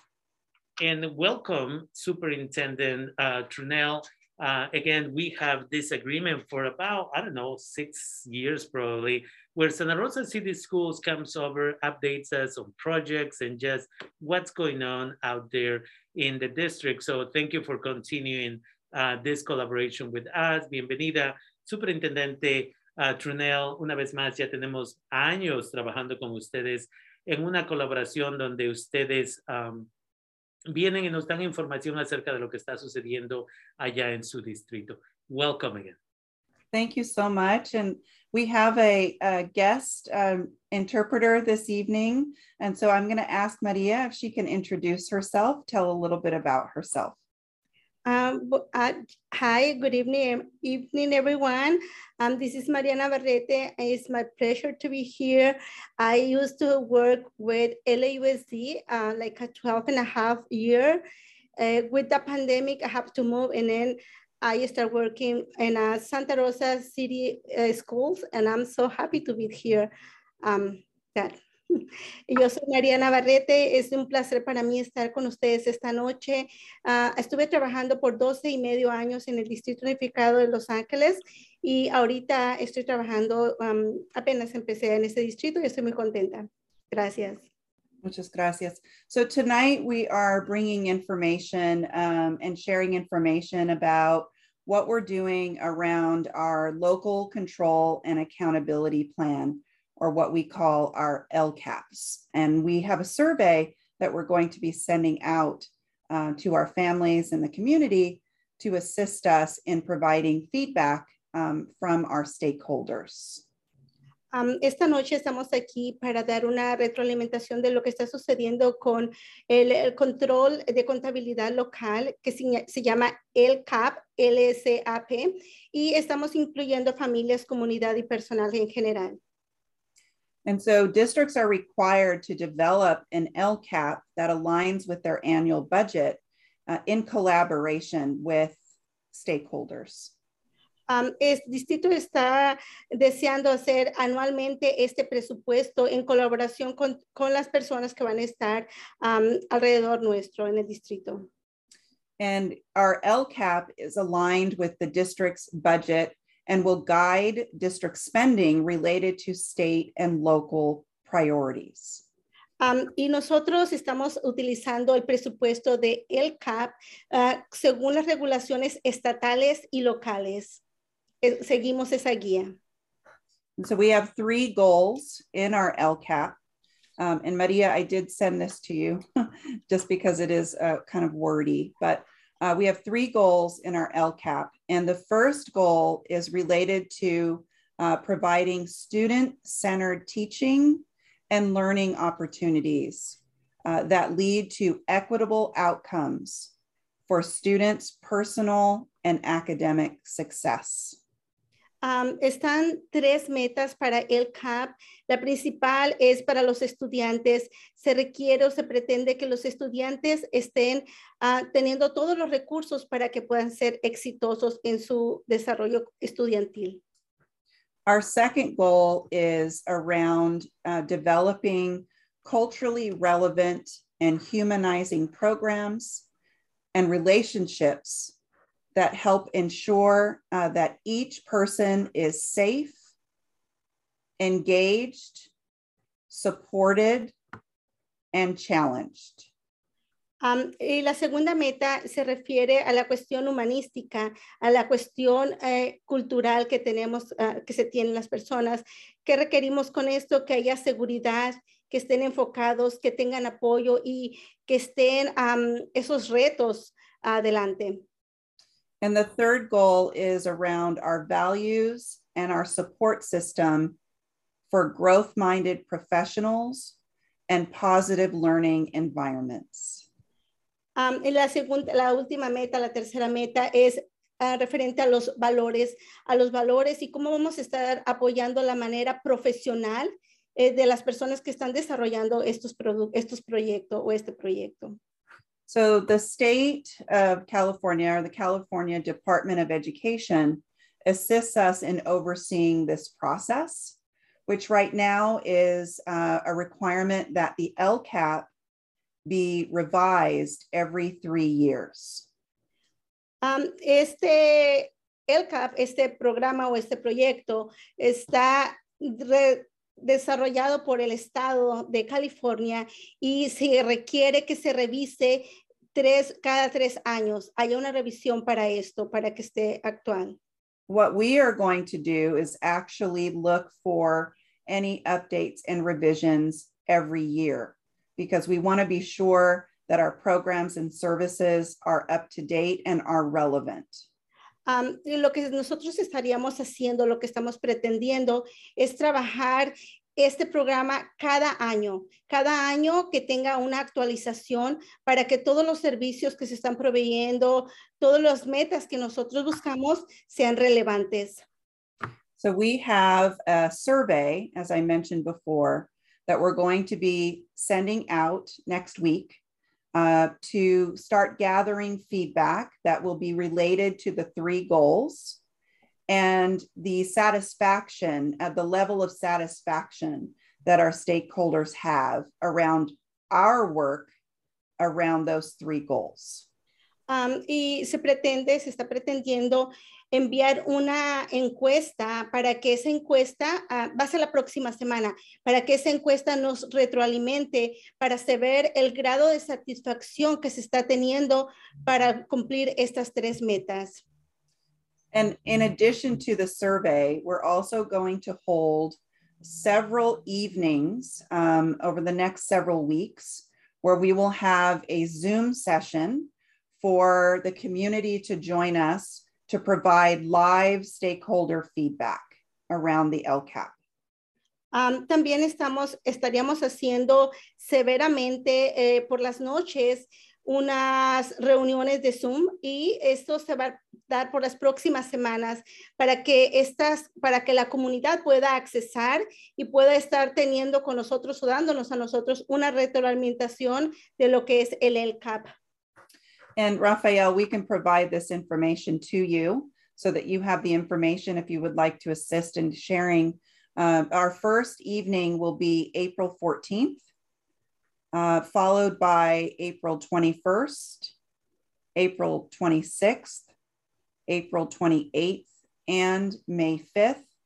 And welcome, Superintendent uh, Trunnell. Uh, again, we have this agreement for about, I don't know, six years probably, where Santa Rosa City Schools comes over, updates us on projects and just what's going on out there in the district. So thank you for continuing uh, this collaboration with us. Bienvenida, Superintendente uh, Trunnell. Una vez más, ya tenemos años trabajando con ustedes en una colaboración donde ustedes um, vienen y nos dan información acerca de lo que está sucediendo allá en su distrito. Welcome again. Thank you so much. And we have a, a guest um, interpreter this evening. And so I'm going to ask Maria if she can introduce herself, tell a little bit about herself. Um, uh, hi, good evening, evening everyone. Um, this is Mariana Barrete. It's my pleasure to be here. I used to work with LAUSD uh, like a 12 and a half year. Uh, with the pandemic, I have to move and then I started working in uh, Santa Rosa City uh, schools and I'm so happy to be here. Um, that. Yo soy Mariana Barrete, es un placer para mí estar con ustedes esta noche. Uh, estuve trabajando por 12 y medio años en el Distrito Unificado de Los Ángeles y ahorita estoy trabajando, apenas empecé en ese distrito y estoy muy contenta. Gracias. Muchas gracias. So tonight we are bringing information um, and sharing information about what we're doing around our local control and accountability plan or what we call our LCAPs. And we have a survey that we're going to be sending out uh, to our families and the community to assist us in providing feedback um, from our stakeholders. Um, esta noche estamos aquí para dar una retroalimentación de lo que está sucediendo con el, el control de contabilidad local que se, se llama LCAP, LSAP, y estamos incluyendo familias, comunidad y personal en general. And so districts are required to develop an LCAP that aligns with their annual budget uh, in collaboration with stakeholders. Um, el distrito está deseando hacer anualmente este presupuesto en colaboración con, con las personas que van a estar um, alrededor nuestro en el distrito. And our LCAP is aligned with the district's budget and will guide district spending related to state and local priorities. Um, y nosotros estamos utilizando el presupuesto de el CAP uh, según las regulaciones estatales y locales. Eh, seguimos esa guía. And so we have three goals in our LCAP. Um, and Maria, I did send this to you just because it is uh, kind of wordy, but uh, we have three goals in our LCAP. And the first goal is related to uh, providing student-centered teaching and learning opportunities uh, that lead to equitable outcomes for students' personal and academic success. Um, están tres metas para el CAP. La principal es para los estudiantes. Se requiere o se pretende que los estudiantes estén uh, teniendo todos los recursos para que puedan ser exitosos en su desarrollo estudiantil. Our second goal is around uh, developing culturally relevant and humanizing programs and relationships that help ensure uh, that each person is safe, engaged, supported, and challenged. Um, y la segunda meta se refiere a la cuestión humanística, a la cuestión eh, cultural que tenemos, uh, que se tienen las personas. ¿Qué requerimos con esto? Que haya seguridad, que estén enfocados, que tengan apoyo y que estén um, esos retos adelante. And the third goal is around our values and our support system for growth minded professionals and positive learning environments. Um, y la, segunda, la última meta, la tercera meta es uh, referente a los valores, a los valores y cómo vamos a estar apoyando la manera profesional eh, de las personas que están desarrollando estos, estos proyectos o este proyecto. So the state of California or the California Department of Education assists us in overseeing this process, which right now is uh, a requirement that the LCAP be revised every three years. Um, este LCAP, este programa o este proyecto está re- desarrollado por el estado de California y se requiere que se revise tres, cada tres años. Haya una revisión para esto, para que esté actual. What we are going to do is actually look for any updates and revisions every year because we want to be sure that our programs and services are up to date and are relevant. Um, lo que nosotros estaríamos haciendo, lo que estamos pretendiendo es trabajar este programa cada año, cada año que tenga una actualización para que todos los servicios que se están proveyendo, todas las metas que nosotros buscamos sean relevantes. So we have a survey, as I mentioned before, that we're going to be sending out next week uh, to start gathering feedback that will be related to the three goals and the satisfaction at the level of satisfaction that our stakeholders have around our work around those three goals. Um, y se pretende, se está pretendiendo enviar una encuesta para que esa encuesta, ah, va a ser la próxima semana, para que esa encuesta nos retroalimente, para saber el grado de satisfacción que se está teniendo para cumplir estas tres metas. And in addition to the survey, we're also going to hold several evenings um, over the next several weeks where we will have a Zoom session for the community to join us to provide live stakeholder feedback around the LCAP. Um, también estamos, estaríamos haciendo severamente eh, por las noches unas reuniones de Zoom y esto se va a dar por las próximas semanas para que estas, para que la comunidad pueda accesar y pueda estar teniendo con nosotros o dándonos a nosotros una retroalimentación de lo que es el LCAP. And Raphael, we can provide this information to you so that you have the information if you would like to assist in sharing. Uh, our first evening will be April 14th, uh, followed by April 21st, April 26th, April 28th, and May 5th.